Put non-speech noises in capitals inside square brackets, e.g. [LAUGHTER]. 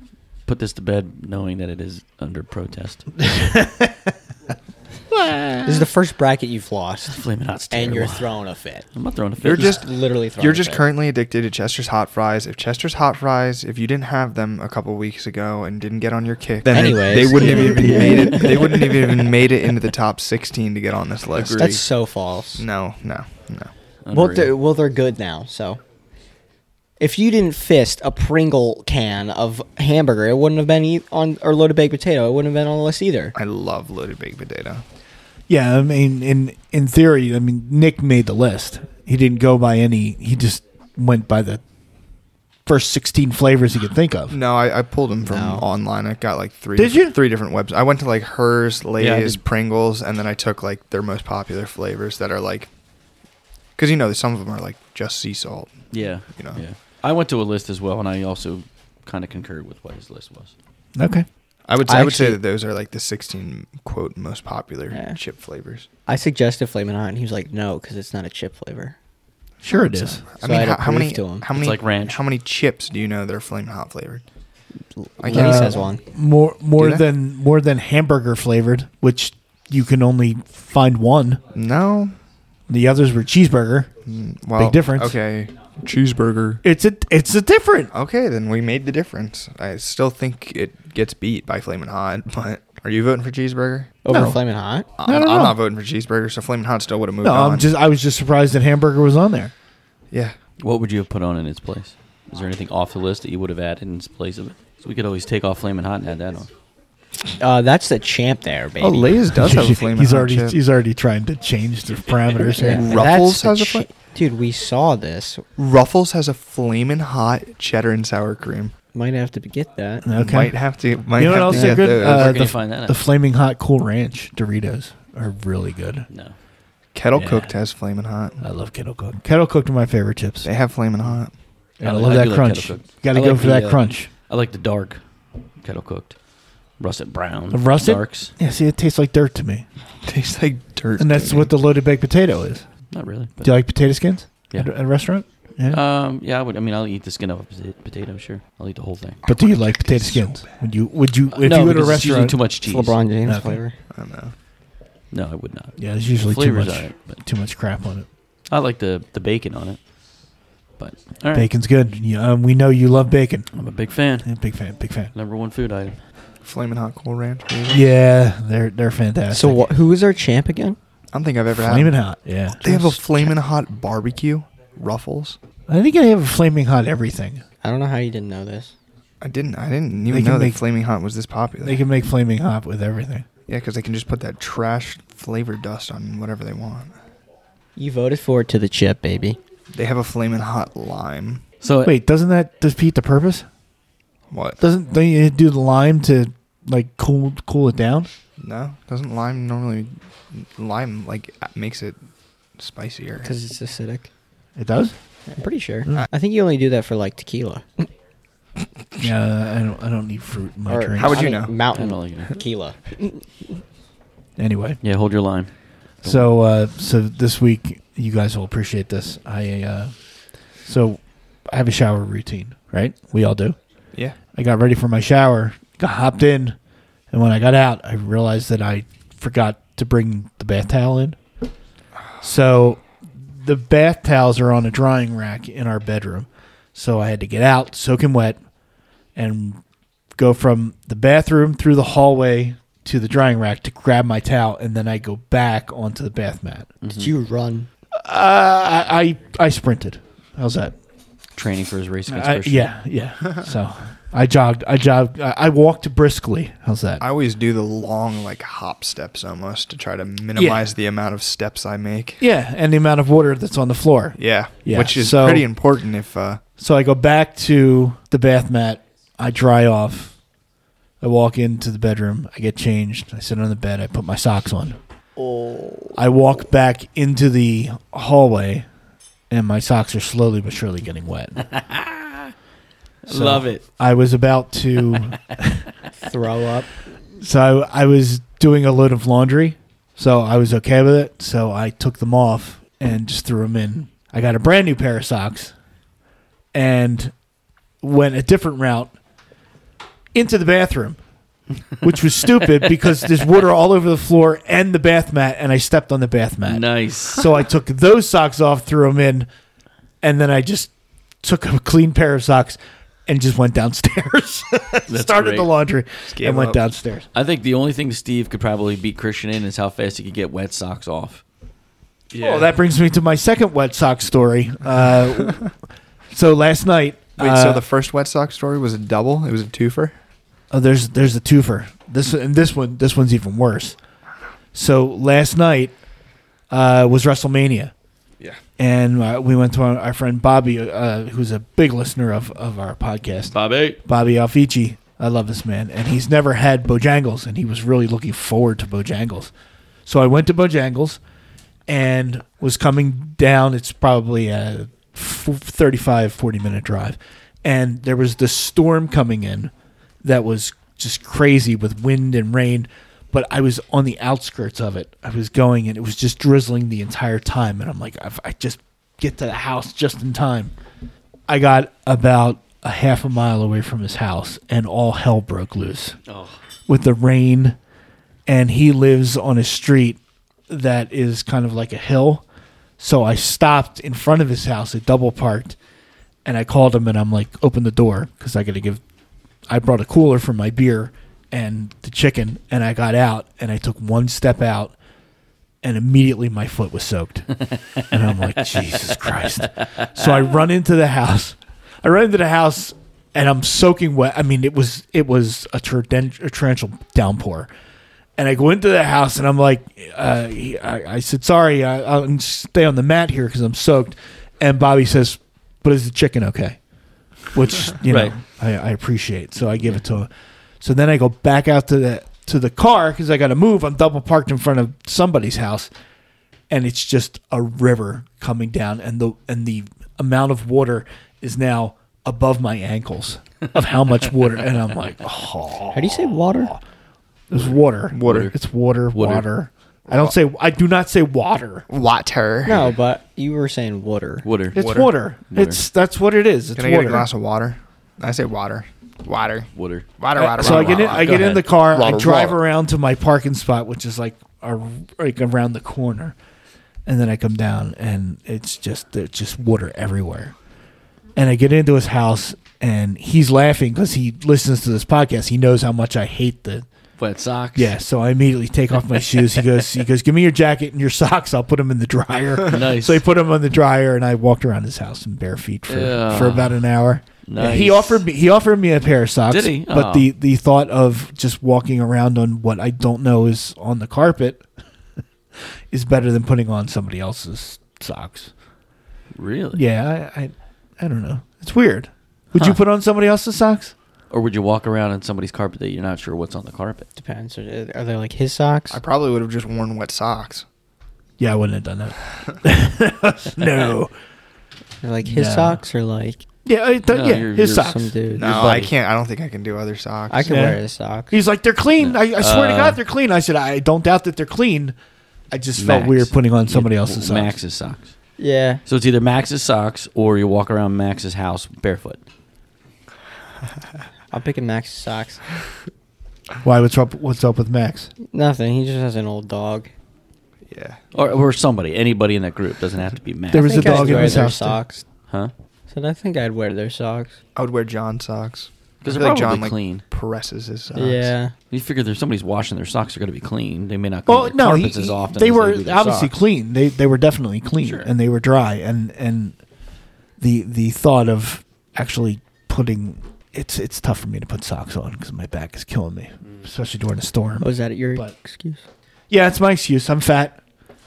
put this to bed knowing that it is [LAUGHS] under protest. This is the first bracket you've lost, Flamin' Hot's terrible. and you're throwing a fit. I'm not throwing a fit. You're just Literally throwing. you're a just fit. currently addicted to Chester's hot fries. If Chester's hot fries, if you didn't have them a couple weeks ago and didn't get on your kick, then they- Anyways. they wouldn't have even made it. [LAUGHS] They wouldn't have even made it into the top 16 to get on this list. That's so false. no, no, no. Well, Unreal. they're, well, they're good now. So, if you didn't fist a Pringle can of hamburger, it wouldn't have been eat on or loaded baked potato. It wouldn't have been on the list either. I love loaded baked potato. Yeah, I mean, in in theory, I mean, Nick made the list. He didn't go by any. He just went by the first sixteen flavors he could think Mm. of. No, I, I pulled them from No. online. I got like three. Did different- you? Three different websites. I went to like hers, I Lay's, did. Pringles, and then I took like their most popular flavors that are like, because you know some of them are like just sea salt. yeah. you know. Yeah. I went to a list as well, and I also kind of concurred with what his list was. Okay. I would I, I would say actually- that those are like the 16 quote most popular Yeah. chip flavors. I suggested Flamin' Hot, and he was like, "No, because it's not a chip flavor." Sure, it is. I So mean, I had how, to how prove many to 'em. how It's many like ranch. how many chips do you know that are flaming hot flavored? I Lenny guess says one. More more Do they? than more than hamburger flavored, which you can only find one. No, The others were cheeseburger. well, difference. Okay, cheeseburger. It's a it's a different. Okay, then we made the difference. I still think it gets beat by flaming hot, [LAUGHS] but. Are you voting for cheeseburger? Over No. Flamin' Hot? I'm, no, I'm no. not voting for cheeseburger, so Flamin' Hot still would have moved No, on. I'm just I was just surprised that hamburger was on there. yeah. What would you have put on in its place? Is there anything off the list that you would have added in its place of it? So we could always take off Flamin' Hot and add that on. Uh, that's the champ there, baby. Oh, Lay's does [LAUGHS] have a Flamin' he's Hot already chip. he's already trying to change the parameters [LAUGHS] here. And Ruffles that's the has a fla- Dude, we saw this. Ruffles has a Flamin' Hot cheddar and sour cream. Might have to get that. Okay. Might have to. Might you know what have to else are get good? those. Uh, Where can the, you find that the at? flaming hot cool ranch Doritos are really good. No. Uh, Kettle Yeah. Cooked has Flamin' Hot. I love kettle cooked. Kettle cooked are my favorite chips. They have Flamin' Hot. [LAUGHS] And I I love do that like crunch. kettle cooked. Got to I go like for the, that uh, crunch. I like the dark kettle cooked, russet brown, The russet? darks. Yeah, see, it tastes like dirt to me, Tastes like dirt. and that's baby. what the loaded baked potato is. Not really. Do you like potato skins? Yeah. At a- at a restaurant? Um, yeah, I would. I mean, I'll eat the skin of a pota- potato. Sure, I'll eat the whole thing. But do you like potato skins? Would you? Would you? If no, you go to a because it's usually restaurant, too much It's cheese. LeBron James Okay. flavor. I don't know. No, I would not. yeah, there's usually too Flavors much, are it, but too much crap on it. I like the the bacon on it. But all right, Bacon's good. You, um, we know you love bacon. I'm a big fan. Yeah, big fan. Big fan. Number one food item. Flaming hot cool ranch. maybe. Yeah, they're they're fantastic. So wha who is our champ again? I don't think I've ever Flaming had. hot. Yeah. They have a flaming hot barbecue. Ruffles. I think they have a flaming hot everything. I don't know how you didn't know this. I didn't. I didn't They even can know that make- flaming hot was this popular. They can make flaming hot with everything. yeah, because they can just put that trash flavor dust on whatever they want. You voted for it to the chip, baby. They have a flaming hot lime. So Wait, doesn't that defeat the purpose? What? Doesn't they do the lime to like cool cool it down? No, doesn't lime normally lime like a- makes it spicier? Because it's acidic. It [LAUGHS] does. I'm pretty sure. Mm. I think you only do that for like tequila. Yeah, I don't. I don't need fruit in my Or drinks. How would you I think know? I Mountain don't Mm-hmm. like it. tequila. anyway, yeah, hold your line. so uh, so this week you guys will appreciate this. I uh, so I have a shower routine, right? We all do. Yeah. I got ready for my shower, got hopped in, and when I got out, I realized that I forgot to bring the bath towel in. So the bath towels are on a drying rack in our bedroom. So I had to get out, soaking wet, and go from the bathroom through the hallway to the drying rack to grab my towel, and then I go back onto the bath mat. Did you run? Uh, I, I I sprinted. How's that? Training for his race against I, Christian. Uh, yeah, yeah. so I jogged. I jogged. I, I walked briskly. How's that? I always do the long like hop steps almost to try to minimize the amount of steps I make. yeah, and the amount of water that's on the floor. Yeah, Yeah, which is so- pretty important if uh, So I go back to the bath mat. I dry off. I walk into the bedroom. I get changed. I sit on the bed. I put my socks on. Oh. I walk back into the hallway, and my socks are slowly but surely getting wet. So Love it. I was about to Throw up? So I, I was doing a load of laundry, so I was okay with it. So I took them off and just threw them in. I got a brand new pair of socks and went a different route into the bathroom, which was stupid because there's water all over the floor and the bath mat, and I stepped on the bath mat. Nice. So I took those socks off, threw them in, and then I just took a clean pair of socks and just went downstairs. [LAUGHS] That's Started great. the laundry gave and went up. downstairs. I think the only thing Steve could probably beat Christian in is how fast he could get wet socks off. Well, Oh, that brings me to my second wet sock story. Uh, [LAUGHS] so last night, wait. uh, so the first wet sock story was a double. It was a twofer. oh, there's there's a twofer. This and this one this one's even worse. So last night uh, was WrestleMania. Yeah. And uh, we went to our, our friend Bobby, uh, who's a big listener of, of our podcast. Bobby. Bobby Alfici. I love this man, and he's never had Bojangles, and he was really looking forward to Bojangles. So I went to Bojangles, and was coming down. It's probably a f- 35, 40 minute drive, and there was this storm coming in that was just crazy with wind and rain. But I was on the outskirts of it. I was going, and it was just drizzling the entire time. And I'm like, if I just get to the house just in time. I got about a half a mile away from his house, and all hell broke loose Oh. with the rain. And he lives on a street that is kind of like a hill. So I stopped in front of his house. It double parked, and I called him, and I'm like, "Open the door," because I got to give. I brought a cooler for my beer and the chicken, and I got out, and I took one step out, and immediately my foot was soaked. and I'm like, Jesus Christ. So I run into the house. I run into the house and I'm soaking wet. I mean, it was it was a, torrent- a torrential downpour. And I go into the house and I'm like, uh, he- I, I said, sorry, I, I'll stay on the mat here because I'm soaked. And Bobby says, but is the chicken okay? Which, you Right. know, I, I appreciate. So I give it to him. So then I go back out to the to the car because I got to move. I'm double parked in front of somebody's house, and it's just a river coming down, and the and the amount of water is now above my ankles of how much water, and I'm like, oh, How do you say water? there's water, Water. it's water, water, I don't say I do not say water. Water. No, but you were saying water. Water. It's water. Water. It's that's what it is. It's Can I get water. a glass of water? I say water. Water. Water. Water, Uh, water, so I water, get in, water. I Go get in ahead. the car. I Water, drive water. around to my parking spot, which is like a, like around the corner, and then I come down and it's just there's just water everywhere. And I get into his house, and he's laughing because he listens to this podcast. He knows how much I hate the Wet socks. yeah. So I immediately take off my shoes. He goes he goes, give me your jacket and your socks. I'll put them in the dryer. Nice. So he put him on the dryer, and I walked around his house in bare feet for, Yeah. for about an hour. Nice. He offered me he offered me a pair of socks, Did he? Oh. but Aw. the the thought of just walking around on what I don't know is on the carpet [LAUGHS] is better than putting on somebody else's socks. Really? Yeah, I I, I don't know. It's weird. Would you put on somebody else's socks? Or would you walk around on somebody's carpet that you're not sure what's on the carpet? Depends. Are are they like his socks? I probably would have just worn wet socks. Yeah, I wouldn't have done [LAUGHS] that. [LAUGHS] no. They're like his No. socks or like Yeah, I th- No, yeah, you're- his you're socks. some dude. No, I buddy. can't. I don't think I can do other socks. I could Yeah. wear his socks. He's like, they're clean. I, I swear to Uh, God, they're clean. I said, I don't doubt that they're clean. I just felt Max. weird putting on somebody Yeah, else's socks. Max's socks. Yeah. So it's either Max's socks or you walk around Max's house barefoot. I'm picking Max's socks. Why? What's up? What's up with Max? Nothing. He just has an old dog. Yeah. Or, or somebody, anybody in that group doesn't have to be Max. There was I a think I'd dog in wear his their house, too. socks. huh? Said I think I'd wear their socks. I would wear John socks. Because I they're feel probably clean. Caresses his socks. Yeah. You figure there's somebody's washing their socks are going to be clean. They may not clean Well, their no, he, carpets as often. they as were do their obviously socks. clean. They they were definitely clean, Sure. and they were dry. And and the the thought of actually putting it's it's tough for me to put socks on because my back is killing me, Mm. especially during a storm. Was that your But- excuse? Yeah, it's my excuse. I'm fat.